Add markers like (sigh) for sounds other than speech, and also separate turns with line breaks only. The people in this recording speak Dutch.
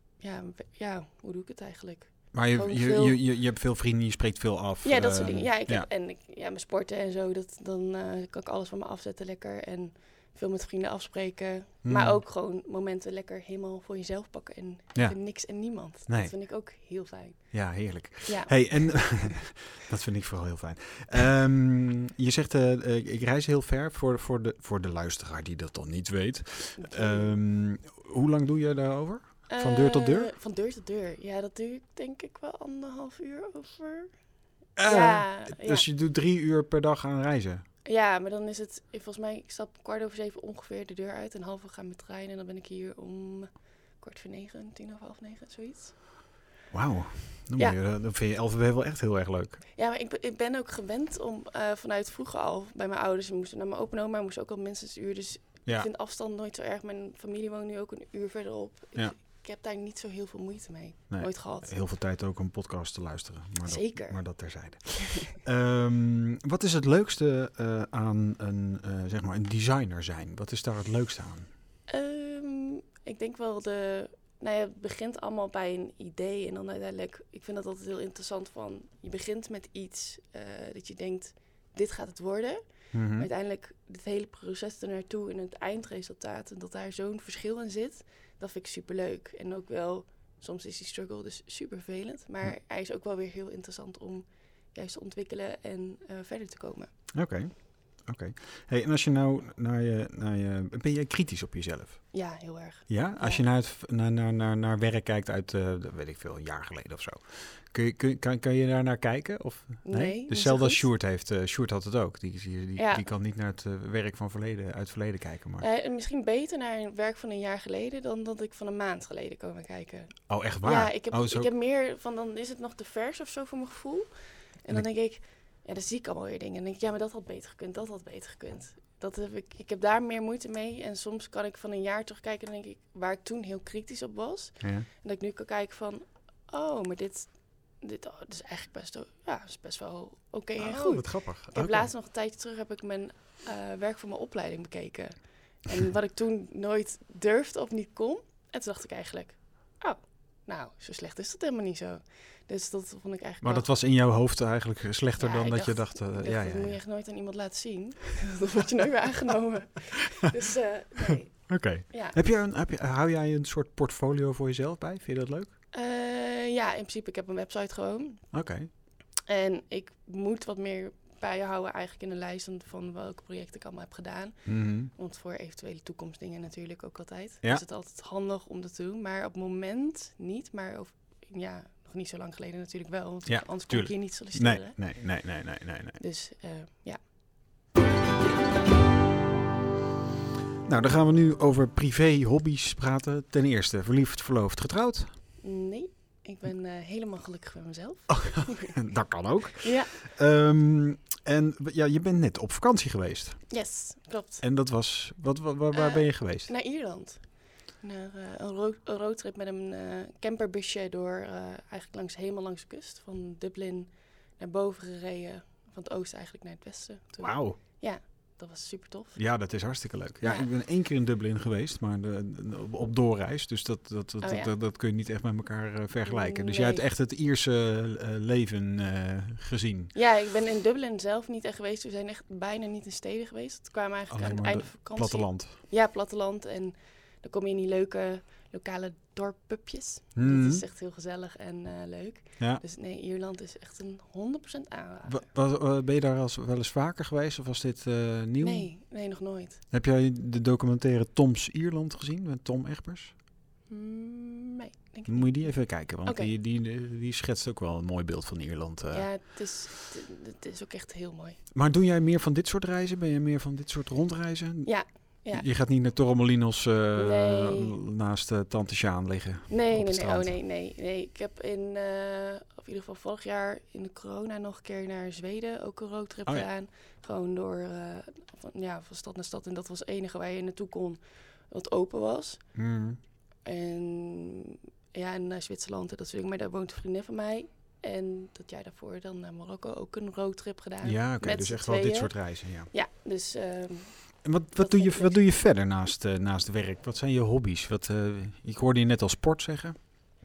Ja, we- ja, hoe doe ik het eigenlijk?
Maar je,
Gewoon
je,
veel-
je, je, je hebt veel vrienden, je spreekt veel af.
Ja, dat soort
ehm,
dingen. Ja, ik
ja.
Heb, en ik, ja, mijn sporten en zo, dat, dan eh, kan ik alles van me afzetten lekker. En veel met vrienden afspreken. Maar
Hmm.
ook gewoon momenten lekker helemaal voor jezelf pakken. En
Ja.
voor niks en niemand.
Nee.
Dat vind ik ook heel fijn.
Ja, heerlijk.
Ja.
Hey, en (laughs) dat vind ik vooral heel fijn. Ehm, je zegt, eh, eh, ik reis heel ver voor, voor, de, voor de luisteraar die dat dan niet weet. Ehm, hoe lang doe je daarover? van deur tot deur?
Eh, van deur tot deur. Ja, dat duurt denk ik wel anderhalf uur over. ja,
Eh,
ja.
Dus je doet drie uur per dag aan reizen.
ja, maar dan is het... eh, Volgens mij, ik stap kwart over zeven ongeveer de deur uit. En half we gaan met trein. En dan ben ik hier om kwart voor negen, tien over half negen, zoiets.
Wauw. Dan,
Ja.
moet je- dan vind je LVB wel echt heel erg leuk.
Ja, maar ik, ben- ik ben ook gewend om eh, vanuit vroeger al bij mijn ouders. We moesten naar mijn opa en oma, moesten ook al minstens een uur. Dus ik
Ja.
vind afstand nooit zo erg. Mijn familie woont nu ook een uur verderop. Ik,
Ja.
ik heb daar niet zo heel veel moeite mee.
Nee.
Nooit gehad.
Heel veel tijd ook een podcast te luisteren. Maar dat,
Zeker.
Maar dat terzijde. (laughs) Ehm, wat is het leukste eh, aan een, eh, zeg maar een designer zijn? Wat is daar het leukste aan?
Ehm, ik denk wel de... Nou ja, het begint allemaal bij een idee. En dan uiteindelijk... Ik vind dat altijd heel interessant van... Je begint met iets eh, dat je denkt... Dit gaat het worden.
Mhm.
Maar uiteindelijk het hele proces ernaartoe en het eindresultaat en dat daar zo'n verschil in zit, dat vind ik superleuk. En ook wel, soms is die struggle dus super vervelend, maar hij is ook wel weer heel interessant om juist te ontwikkelen en eh, verder te komen.
Oké. Oké. Hey, en als je nou naar je, naar je. Ben jij kritisch op jezelf?
Ja, heel erg.
Ja? Als je naar, het, naar, naar, naar, naar werk kijkt uit, eh, dat weet ik veel, een jaar geleden of zo. Kun je, kun, kan, kan je daar naar kijken? Of,
Nee, niet zo
Dus zelfs als
goed.
Sjoerd heeft. eh Sjoerd had het ook. Die, die, die,
Ja.
die kan niet naar het eh, werk van verleden, uit het verleden kijken. Maar...
Eh, misschien beter naar een werk van een jaar geleden dan dat ik van een maand geleden komen kijken.
Oh, echt waar?
Ja, ik heb,
oh, zo-
ik heb meer van dan is het nog te vers of zo voor mijn gevoel. En dan denk ik, ja, dan zie ik allemaal weer dingen. En dan denk ik, ja, maar dat had beter gekund, dat had beter gekund. Dat heb ik, ik heb daar meer moeite mee. En soms kan ik van een jaar terugkijken en denk ik, waar ik toen heel kritisch op was.
Ja.
En dat ik nu kan kijken van, oh, maar dit, dit, oh, dit is eigenlijk best, wel- ja, is best wel oké en
Oh,
goed.
wat grappig.
Ik heb
Oké.
laatst nog een tijdje terug heb ik mijn eh, werk voor mijn opleiding bekeken. En wat ik toen nooit durfde of niet kon. En toen dacht ik eigenlijk, oh, nou, zo slecht is dat helemaal niet zo. Dus dat vond ik eigenlijk
Maar
wel-
dat was in jouw hoofd eigenlijk slechter
Ja,
dan
ik
dat je
dacht-
dacht. eh,
ik dacht,
ja,
dat
ja,
moet je
ja.
echt nooit aan iemand laten zien. (laughs) dat word je nooit weer
(laughs)
aangenomen. dus eh, nee,
Oké.
ja.
Heb je een, heb je, hou jij een soort portfolio voor jezelf bij? Vind je dat leuk?
Eh, ja, in principe, ik heb een website gewoon.
Oké.
En ik moet wat meer bijhouden eigenlijk in de lijst van- van welke projecten ik allemaal heb gedaan.
Mhm.
Want voor eventuele toekomstdingen natuurlijk ook altijd.
Ja.
Is het altijd handig om dat te doen. Maar op het moment niet. Maar over, ja, nog niet zo lang geleden natuurlijk wel. Want
Ja,
anders kon
tuurlijk.
ik hier niet solliciteren.
Nee, nee, nee, nee, nee, nee, nee.
Dus eh, ja.
Nou, dan gaan we nu over privé hobby's praten. Ten eerste, verliefd, verloofd, getrouwd. (laughs)
Nee, ik ben eh, helemaal gelukkig met mezelf.
dat kan ook.
Ja,
Ehm, en w- ja, je bent net op vakantie geweest.
yes, klopt.
En dat was, wat, wa- wa- waar,
Eh,
ben je geweest?
Naar Ierland. naar eh, een, ro- een roadtrip met een eh, camperbusje door eh, eigenlijk langs, helemaal langs de kust. Van Dublin naar boven gereden. Van het oosten eigenlijk naar het westen. toe.
Wauw.
Dat was super tof.
Ja, dat is hartstikke leuk. Ja,
Ja.
ik ben één keer in Dublin geweest, maar de, op- op doorreis. Dus dat, dat, dat,
Oh, ja.
dat, dat kun je niet echt met elkaar eh, vergelijken. Dus jij
Nee.
hebt echt het Ierse eh, leven eh, gezien.
Ja, ik ben in Dublin zelf niet echt geweest. We zijn echt bijna niet in steden geweest. Het kwamen eigenlijk
Alleen
aan het
Oh, maar
einde van vakantie.
Platteland.
Ja, platteland. En dan kom je in die leuke lokale dorppupjes.
Mhm.
Dat is echt heel gezellig en eh, leuk.
Ja.
Dus nee, Ierland is echt een 100% aanrader.
Wa- wa- wa- ben je daar als, wel eens vaker geweest of was dit eh, nieuw?
Nee, nee, nog nooit.
Heb jij de documentaire Toms Ierland gezien met Tom Egbers?
Mm, nee, denk ik
Dan
niet.
moet je die even kijken, want
Oké.
die, die, die, schetst ook wel een mooi beeld van Ierland. eh.
Ja, het is, het- het is ook echt heel mooi.
Maar doe jij meer van dit soort reizen? Ben je meer van dit soort rondreizen?
Ja, ja.
Je gaat niet naar Torremolinos eh,
Nee.
naast eh, Tante Sjaan liggen.
Nee, nee,
Op het
nee, oh,
strand.
nee, nee, nee. Ik heb in, eh, of in ieder geval vorig jaar in de corona nog een keer naar Zweden ook een roadtrip
Oh, ja.
gedaan. Gewoon door, eh, van, ja, van stad naar stad. En dat was het enige waar je naartoe kon wat open was. En ja, en naar Zwitserland en dat soort dingen. Maar daar woont een vriendin van mij. En dat jaar daarvoor dan naar Marokko ook een roadtrip gedaan.
Ja, oké,
met
dus
z'n
echt wel dit
tweeën.
soort reizen, ja.
Ja, dus ehm,
En wat, wat,
Dat
doe,
vind
je,
ik dus-
wat doe je verder naast, eh, naast werk? Wat zijn je hobby's? Wat, eh, ik hoorde je net al sport zeggen.